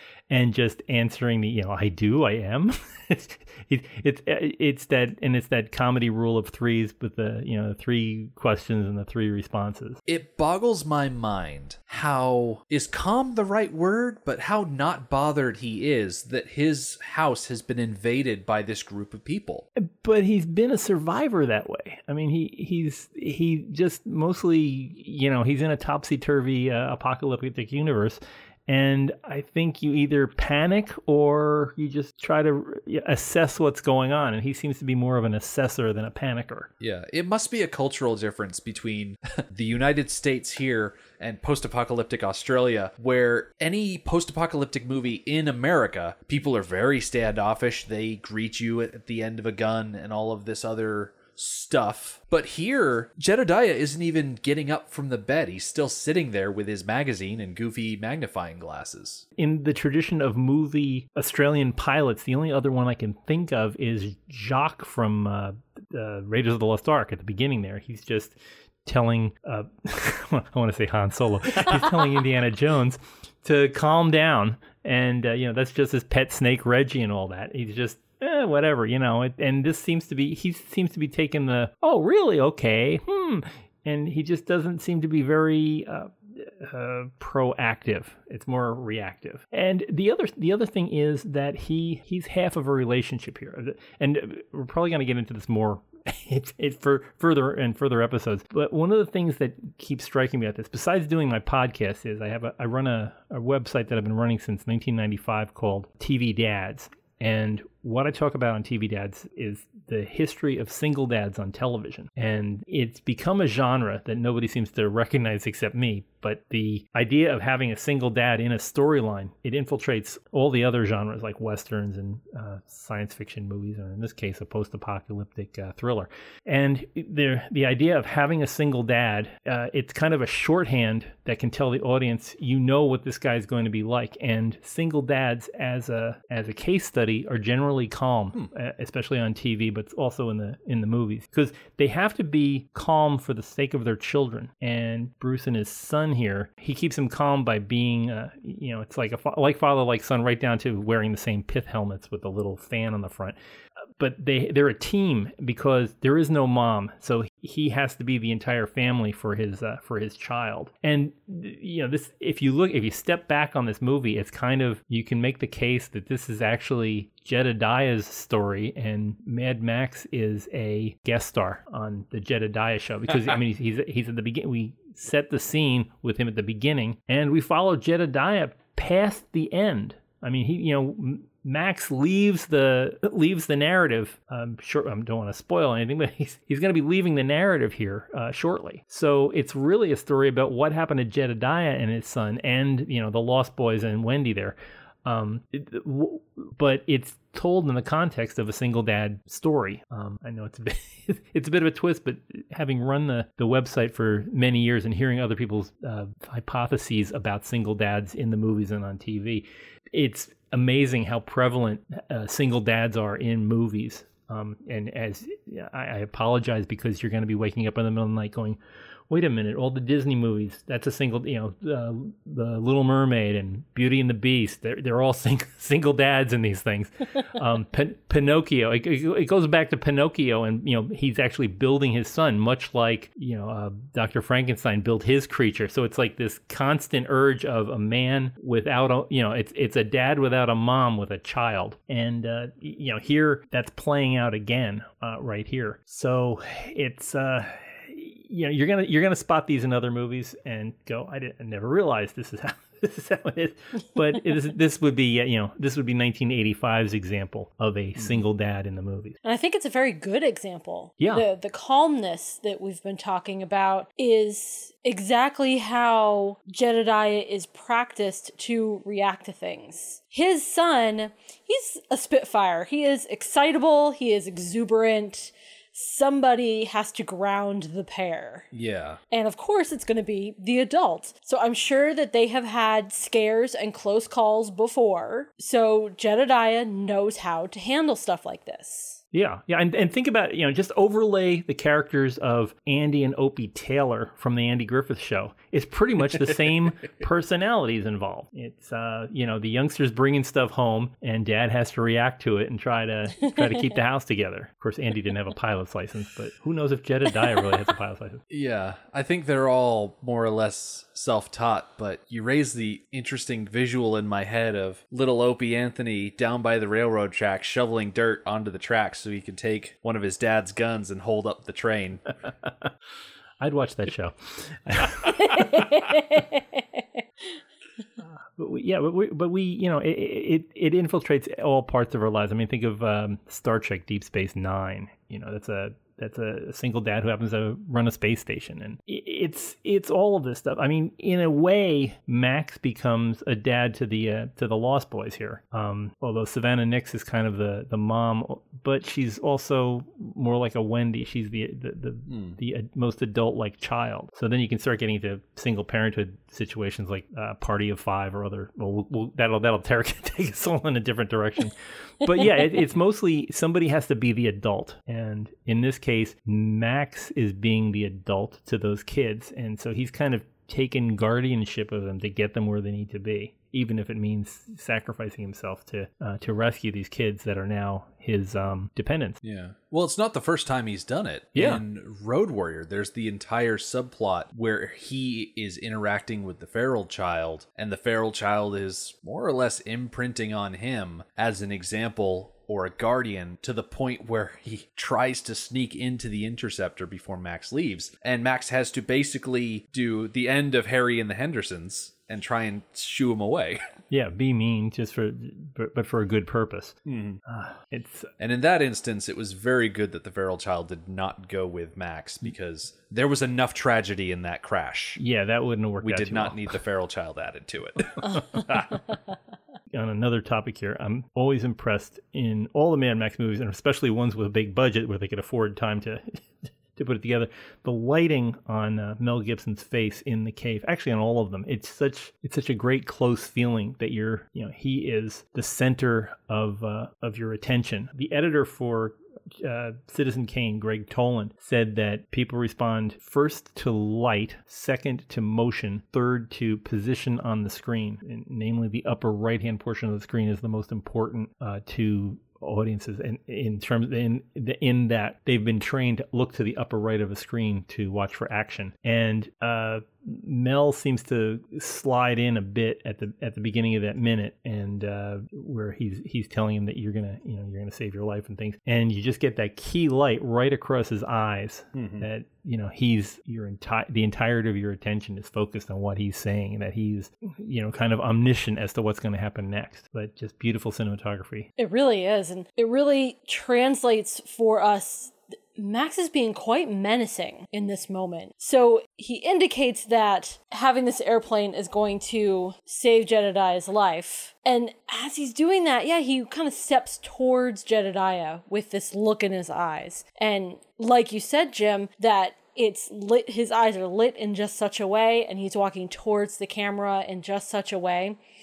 And just answering the, you know, I do, I am. it's, it, it's it's that, and it's that comedy rule of threes with the, you know, the three questions and the three responses. it boggles my mind how is calm the right word but how not bothered he is that his house has been invaded by this group of people but he's been a survivor that way. I mean, he he's he just mostly you know he's in a topsy turvy uh, apocalyptic universe, and I think you either panic or you just try to assess what's going on. And he seems to be more of an assessor than a panicker. yeah it must be a cultural difference between the united states here and post-apocalyptic australia where any post-apocalyptic movie in america people are very standoffish they greet you at the end of a gun and all of this other stuff. But here, Jedediah isn't even getting up from the bed. He's still sitting there with his magazine and goofy magnifying glasses. In the tradition of movie Australian pilots, the only other one I can think of is Jock from uh, uh, Raiders of the Lost Ark at the beginning. There, he's just telling uh, I want to say Han Solo. He's telling Indiana Jones to calm down, and uh, you know that's just his pet snake Reggie and all that. He's just eh, whatever, you know. It, and this seems to be he seems to be taking the oh really okay hmm, and he just doesn't seem to be very. Uh, uh, proactive. It's more reactive. And the other the other thing is that he he's half of a relationship here, and we're probably going to get into this more. It's it for further and further episodes. But one of the things that keeps striking me at this, besides doing my podcast, is I have a I run a, a website that I've been running since 1995 called TV Dads. And what I talk about on TV Dads is the history of single dads on television. And it's become a genre that nobody seems to recognize except me. But the idea of having a single dad in a storyline, it infiltrates all the other genres like westerns and uh, science fiction movies, or in this case, a post apocalyptic uh, thriller. And the, the idea of having a single dad, uh, it's kind of a shorthand that can tell the audience, you know what this guy's going to be like. And single dads as a, as a case study are generally calm, uh, especially on TV, but also in the in the movies, because they have to be calm for the sake of their children. And Bruce and his son here, he keeps him calm by being, uh, you know, it's like a fa- like father like son, right down to wearing the same pith helmets with a little fan on the front. But they they're a team because there is no mom, so he has to be the entire family for his uh, for his child. And you know, this if you look if you step back on this movie, it's kind of you can make the case that this is actually Jedediah's story, and Mad Max is a guest star on the Jedediah show because I mean he's he's at the beginning. We set the scene with him at the beginning, and we follow Jedediah past the end. I mean, he you know Max leaves the leaves the narrative. I'm sure I don't want to spoil anything, but he's he's going to be leaving the narrative here uh, shortly. So it's really a story about what happened to Jedediah and his son, and you know the Lost Boys and Wendy there. Um, it, w- but it's told in the context of a single dad story. Um, I know it's a bit, it's a bit of a twist, but having run the, the website for many years and hearing other people's uh, hypotheses about single dads in the movies and on TV, it's amazing how prevalent uh, single dads are in movies. Um, and as I, I apologize because you're going to be waking up in the middle of the night going, wait a minute, all the Disney movies, that's a single, you know, uh, the Little Mermaid and Beauty and the Beast, they're, they're all sing, single dads in these things. Um, Pin- Pinocchio, it, it, goes back to Pinocchio and, you know, he's actually building his son, much like, you know, uh, Dr. Frankenstein built his creature. So it's like this constant urge of a man without a, you know, it's, it's a dad without a mom with a child. And, uh, you know, here that's playing out again uh, right here. So it's, uh, you know you're gonna you're gonna spot these in other movies and go I didn't I never realized this is how this is how it is but it is, this would be you know this would be 1985's example of a hmm. single dad in the movies And I think it's a very good example. Yeah. The the calmness that we've been talking about is exactly how Jedediah is practiced to react to things. His son, he's a spitfire. He is excitable, he is exuberant. Somebody has to ground the pair. Yeah. And of course, it's going to be the adult. So I'm sure that they have had scares and close calls before. So Jedediah knows how to handle stuff like this. Yeah, yeah, and, and think about you know just overlay the characters of Andy and Opie Taylor from the Andy Griffith Show. It's pretty much the same personalities involved. It's uh you know the youngsters bringing stuff home, and Dad has to react to it and try to try to keep the house together. Of course, Andy didn't have a pilot's license, but who knows if Jedediah really has a pilot's license? Yeah, I think they're all more or less self taught, but you raise the interesting visual in my head of little Opie Anthony down by the railroad tracks shoveling dirt onto the tracks so he can take one of his dad's guns and hold up the train. I'd watch that show. but we, yeah, but we, but we, you know, it, it it infiltrates all parts of our lives. I mean, think of um, Star Trek: Deep Space Nine. You know, that's a that's a single dad who happens to run a space station, and it's it's all of this stuff. I mean, in a way, Max becomes a dad to the uh, to the Lost Boys here. Um, although Savannah Nix is kind of the the mom, but she's also more like a Wendy. She's the the the, the uh, most adult like child. So then you can start getting into single parenthood situations like uh, Party of Five or other. Well, we'll, we'll that'll that'll take, take us all in a different direction. but yeah, it, it's mostly somebody has to be the adult, and in this case, Max is being the adult to those kids, and so he's kind of taken guardianship of them to get them where they need to be, even if it means sacrificing himself to uh, to rescue these kids that are now his um, dependents. Yeah. Well, it's not the first time he's done it. Yeah. In Road Warrior, there's the entire subplot where he is interacting with the feral child, and the feral child is more or less imprinting on him as an example or a guardian to the point where he tries to sneak into the interceptor before Max leaves. And Max has to basically do the end of Harry and the Hendersons and try and shoo him away. Yeah, be mean just for, but, but for a good purpose. Uh, it's And in that instance, it was very good that the feral child did not go with Max because there was enough tragedy in that crash. yeah, that wouldn't have worked. We out did too not well. need the feral child added to it. on another topic here, I'm always impressed in all the Mad Max movies, and especially ones with a big budget where they could afford time to to put it together. The lighting on uh, Mel Gibson's face in the cave, actually on all of them, it's such it's such a great close feeling that you're you know he is the center of uh, of your attention. The editor for uh, Citizen Kane, Gregg Toland, said that people respond first to light, second to motion, third to position on the screen. And namely, the upper right hand portion of the screen is the most important uh, to audiences and in terms in in that they've been trained to look to the upper right of a screen to watch for action and uh Mel seems to slide in a bit at the at the beginning of that minute, and uh, where he's he's telling him that you're gonna you know you're gonna save your life and things, and you just get that key light right across his eyes that you know he's your entire the entirety of your attention is focused on what he's saying, that he's you know kind of omniscient as to what's going to happen next, but just beautiful cinematography. It really is. And it really translates for us. Max is being quite menacing in this moment. So he indicates that having this airplane is going to save Jedediah's life. And as he's doing that, yeah, he kind of steps towards Jedediah with this look in his eyes. And like you said, Jim, that it's lit his eyes are lit in just such a way and he's walking towards the camera in just such a way